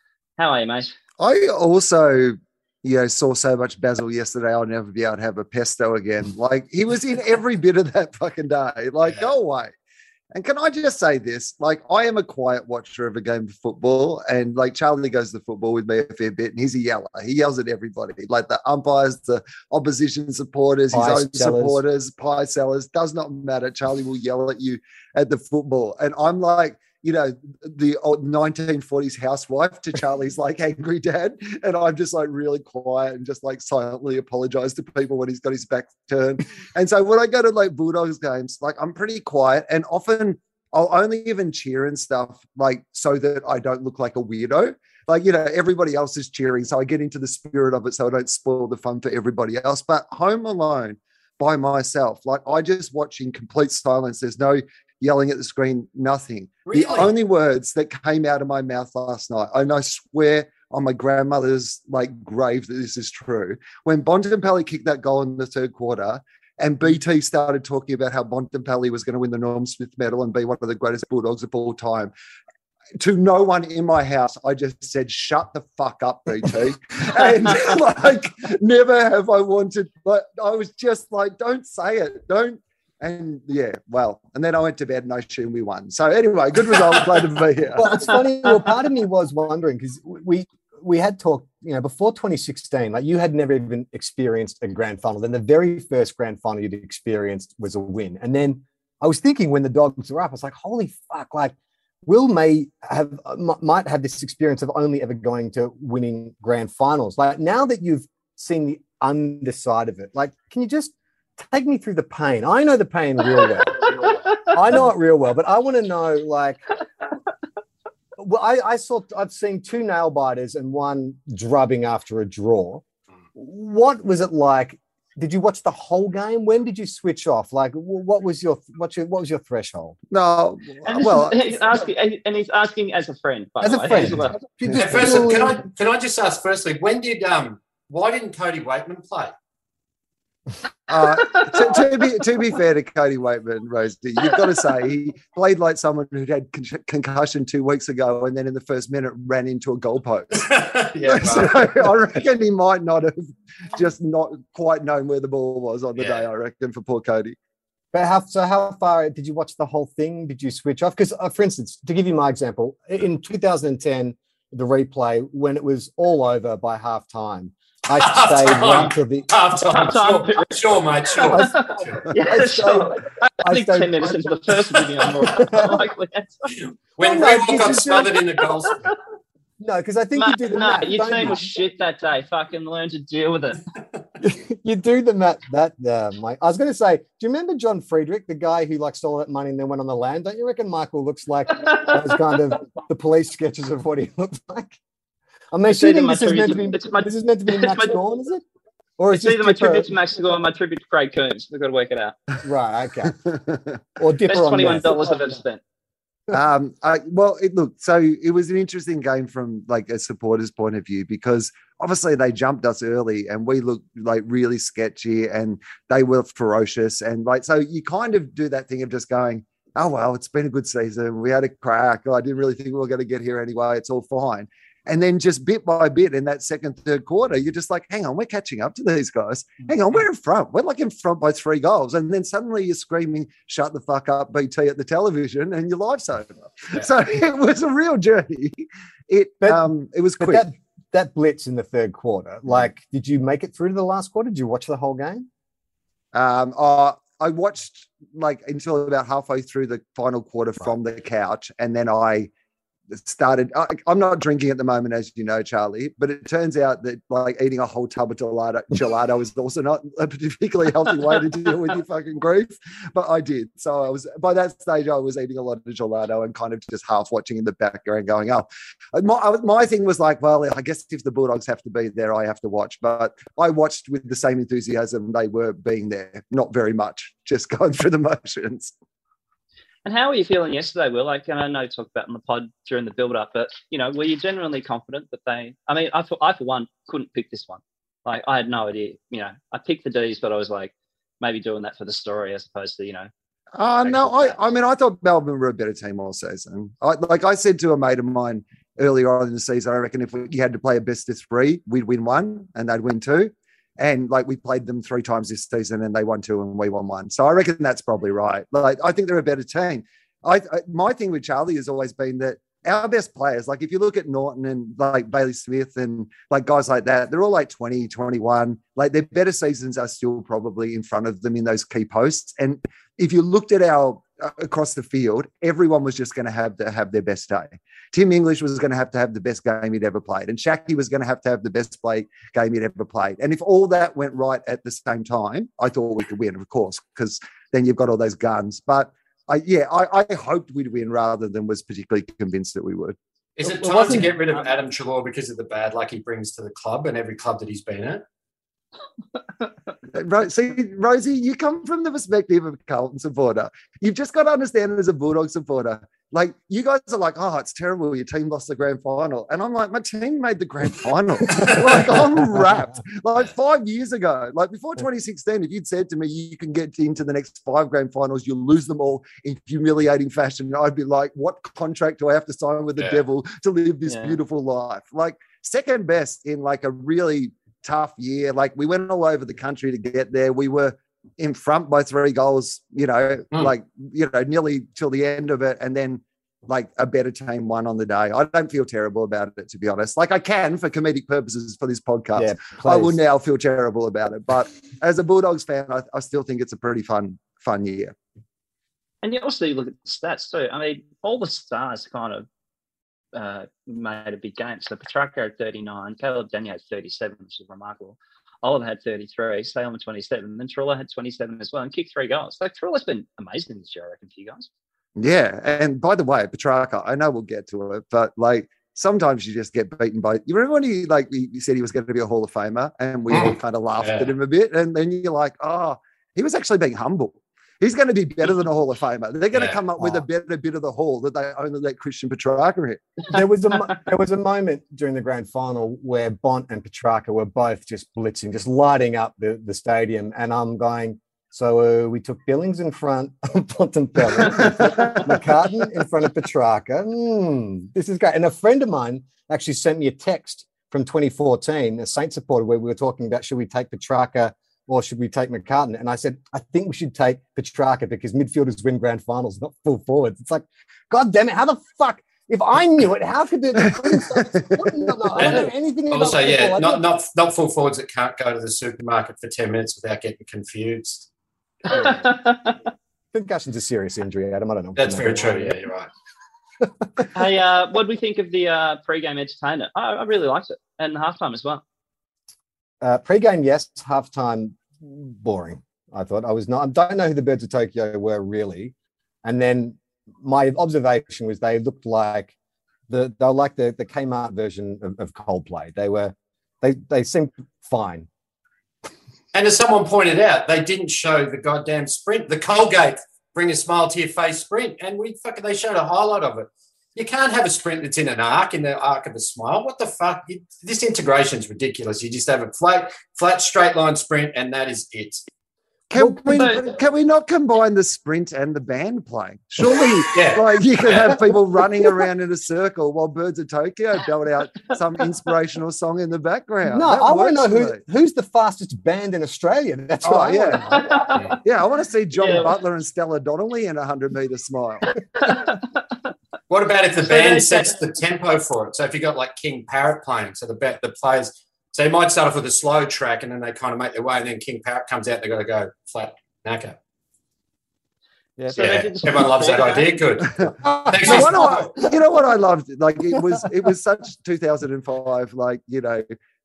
how are you, mate? I also, you know, saw so much Basil yesterday. I'll never be able to have a pesto again. Like he was in every bit of that fucking day. Like, Yeah. go away. And can I just say this? Like, I am a quiet watcher of a game of football, and like Charlie goes to the football with me a fair bit, and he's a yeller. He yells at everybody, like the umpires, the opposition supporters, his Pie own sellers. supporters, pie sellers. Does not matter. Charlie will yell at you at the football, and I'm like, you know, the old 1940s housewife to Charlie's like angry dad. And I'm just like really quiet and just like silently apologize to people when he's got his back turned. and so when I go to like Bulldogs games, like I'm pretty quiet and often I'll only even cheer and stuff like so that I don't look like a weirdo. Like, you know, everybody else is cheering. So I get into the spirit of it so I don't spoil the fun for everybody else. But home alone by myself, like I just watch in complete silence. There's no yelling at the screen, nothing. Really? The only words that came out of my mouth last night, and I swear on my grandmother's like grave that this is true. When Bontempelli kicked that goal in the third quarter, and BT started talking about how Bontempelli was going to win the Norm Smith medal and be one of the greatest Bulldogs of all time. To no one in my house, I just said, "Shut the fuck up, BT." and like, never have I wanted. But I was just like, "Don't say it, don't." And yeah, well, and then I went to bed and I assumed we won. So anyway, good result. Glad to be here. well, it's funny. Well, part of me was wondering because we we had talked, you know, before 2016, like you had never even experienced a grand final. Then the very first grand final you'd experienced was a win, and then I was thinking when the dogs were up, I was like, holy fuck, like Will may have might have this experience of only ever going to winning grand finals. Like now that you've seen the underside of it, like can you just take me through the pain? I know the pain real well. I know it real well, but I want to know like well, I, I saw I've seen two nail biters and one drubbing after a draw. What was it like? Did you watch the whole game? When did you switch off? Like, what was your what's your what was your threshold? No, And well, is, he's asking, and he's asking as a friend. By As a friend, as well. You Yeah, first, can I can I just ask firstly, when did um why didn't Cody Weightman play? uh, to, to be to be fair to Cody Weightman, Rosie, you've got to say he played like someone who'd had con- concussion two weeks ago, and then in the first minute ran into a goalpost. yeah, so. I reckon he might not have just not quite known where the ball was on the Yeah. day. I reckon for poor Cody. But how so? How far did you watch the whole thing? Did you switch off? Because, uh, for instance, to give you my example, in 2010, the replay when it was all over by half time, I stayed Half-time. right till the. half time. Half-time. Sure, sure, mate. Sure. I- sure. Yeah, I sure. I I think stayed- 10 minutes into the first video, I'm more likely. When Well, no, Reebok you got just- smothered in the goals. No, because I think you do the no, math. your team you? was shit that day. Fucking learn to deal with it. you do the math that uh, Mike. I was going to say, do you remember John Friedrich, the guy who like stole that money and then went on the land? Don't you reckon Michael looks like those kind of the police sketches of what he looked like? I'm It's either assuming my this is meant to be tribute- it's my- this is meant to be it's Max my- Gorn, is it? Or is It's this either my Dipper- tribute to Max Gawn or my tribute to Craig Coombs. We've got to work it out. right? Okay, or Dipper Best on twenty-one meth. dollars I've ever spent. um, I, well, it look so it was an interesting game from like a supporter's point of view because obviously they jumped us early and we looked like really sketchy and they were ferocious and like so you kind of do that thing of just going, oh well, it's been a good season. We had a crack. I didn't really think we were going to get here anyway. It's all fine. And then just bit by bit in that second, third quarter, you're just like, hang on, we're catching up to these guys. Hang on, we're in front. We're like in front by three goals. And then suddenly you're screaming, shut the fuck up, BT at the television, and your life's over. Yeah. So it was a real journey. It But- um it was quick. that, that blitz in the third quarter, like, did you make it through to the last quarter? Did you watch the whole game? Um, uh, I watched like until about halfway through the final quarter from the couch, and then I started. I, I'm not drinking at the moment, as you know, Charlie. But it turns out that like eating a whole tub of gelato, gelato is also not a particularly healthy way to deal with your fucking grief. But I did. So I was by that stage, I was eating a lot of gelato and kind of just half watching in the background, going, "Oh." My, my thing was like, well, I guess if the Bulldogs have to be there, I have to watch. But I watched with the same enthusiasm they were being there. Not very much, just going through the motions. And how were you feeling yesterday, Will? Like, and I know you talked about in the pod during the build up, but you know, were you genuinely confident that they? I mean, I for, I for one couldn't pick this one. Like, I had no idea. You know, I picked the D's, but I was like, maybe doing that for the story as opposed to you know. Uh, no, I. I mean, I thought Melbourne were a better team all season. I, like I said to a mate of mine earlier on in the season, I reckon if we, you had to play a best of three, we'd win one and they'd win two. And like we played them three times this season and they won two and we won one. So I reckon that's probably right. Like I think they're a better team. I, I my thing with Charlie has always been that our best players, like if you look at Naughton and like Bailey Smith and like guys like that, they're all like 20, 21. Like their better seasons are still probably in front of them in those key posts. And if you looked at our Uh, across the field, everyone was just going to have to have their best day. Tim English was going to have to have the best game he'd ever played, and Shaki was going to have to have the best play game he'd ever played. And if all that went right at the same time, I thought we could win, of course, because then you've got all those guns. But I, yeah, I, I hoped we'd win rather than was particularly convinced that we would. Is it Well, time to get rid of Adam Treloar because of the bad luck he brings to the club and every club that he's been at? Ro- See, Rosie, you come from the perspective of a Carlton supporter. You've just got to understand as a Bulldog supporter. Like you guys are like, oh, it's terrible. Your team lost the grand final, and I'm like, my team made the grand final. like I'm wrapped. Like five years ago, like before 2016, if you'd said to me you can get into the next five grand finals, you'll lose them all in humiliating fashion, I'd be like, what contract do I have to sign with the Yeah. devil to live this Yeah. beautiful life? Like second best in like a really tough year. Like we went all over the country to get there. We were in front by three goals, you know, Mm. like, you know, nearly till the end of it. And then like a better team won on the day. I don't feel terrible about it, to be honest. Like I can for comedic purposes for this podcast. Yeah, I will now feel terrible about it. But as a Bulldogs fan, I, I still think it's a pretty fun, fun year. And you also look at the stats too. I mean, all the stars kind of uh, made a big game. So Petracca had 39, Caleb Daniel had 37, which is remarkable. Oliver had 33, Salem 27, then Trullo had 27 as well and kicked three goals. So Trullo's been amazing this year, I reckon, for you guys. Yeah. And by the way, Petracca, I know we'll get to it, but like sometimes you just get beaten by you remember when he like he he said he was going to be a Hall of Famer and we all kind of laughed Yeah. at him a bit. And then you're like, oh, he was actually being humble. He's going to be better than a Hall of Famer. They're going to come up with Oh. a better bit of the hall that they only let Christian Petracca hit. there was a there was a moment during the grand final where Bont and Petracca were both just blitzing, just lighting up the, the stadium, and I'm going. So uh, we took Billings in front of Bontempelli, McCartin in front of Petracca. Hmm, this is great. And a friend of mine actually sent me a text from 2014, a Saint supporter, where we were talking about should we take Petracca or should we take McCartin? And I said, I think we should take Petracca because midfielders win grand finals, not full forwards. It's like, God damn it, how the fuck? If I knew it, how could the, the no, no, I don't know anything about Also, yeah, not don't- not not full forwards that can't go to the supermarket for ten minutes without getting confused. concussion's a serious injury, Adam. I don't know. That's very true. Yeah, you're right. hey, uh, what do we think of the uh, pre-game entertainment? I, I really liked it, and halftime as well. Uh, pre-game, yes. Halftime, boring. I thought I was not. I don't know who the Birds of Tokyo were really, and then my observation was they looked like the they were like the the Kmart version of, of Coldplay. They were they they seemed fine. And as someone pointed out, they didn't show the goddamn sprint, the Colgate bring a smile to your face sprint, and we fucking they showed a highlight of it. You can't have a sprint that's in an arc in the arc of a smile. What the fuck? You, this integration is ridiculous. You just have a flat, flat, straight line sprint, and that is it. Can we can we not combine the sprint and the band playing? Surely, Yeah. like you can have people running around in a circle while Birds of Tokyo belt out some inspirational song in the background. No, That I want to know who, who's the fastest band in Australia. That's Oh, what I yeah. want to know. Yeah, I want to see John Yeah. Butler and Stella Donnelly in a hundred meter smile. What about if the So band sets the tempo for it? So if you got like King Parrot playing, so the ba- the players, so they might start off with a slow track and then they kind of make their way, and then King Parrot comes out, they got to go flat knacker. Yeah. So yeah, everyone loves that idea. Good. Thanks No, for- what I- you know what I loved? Like it was it was such 2005, like, you know,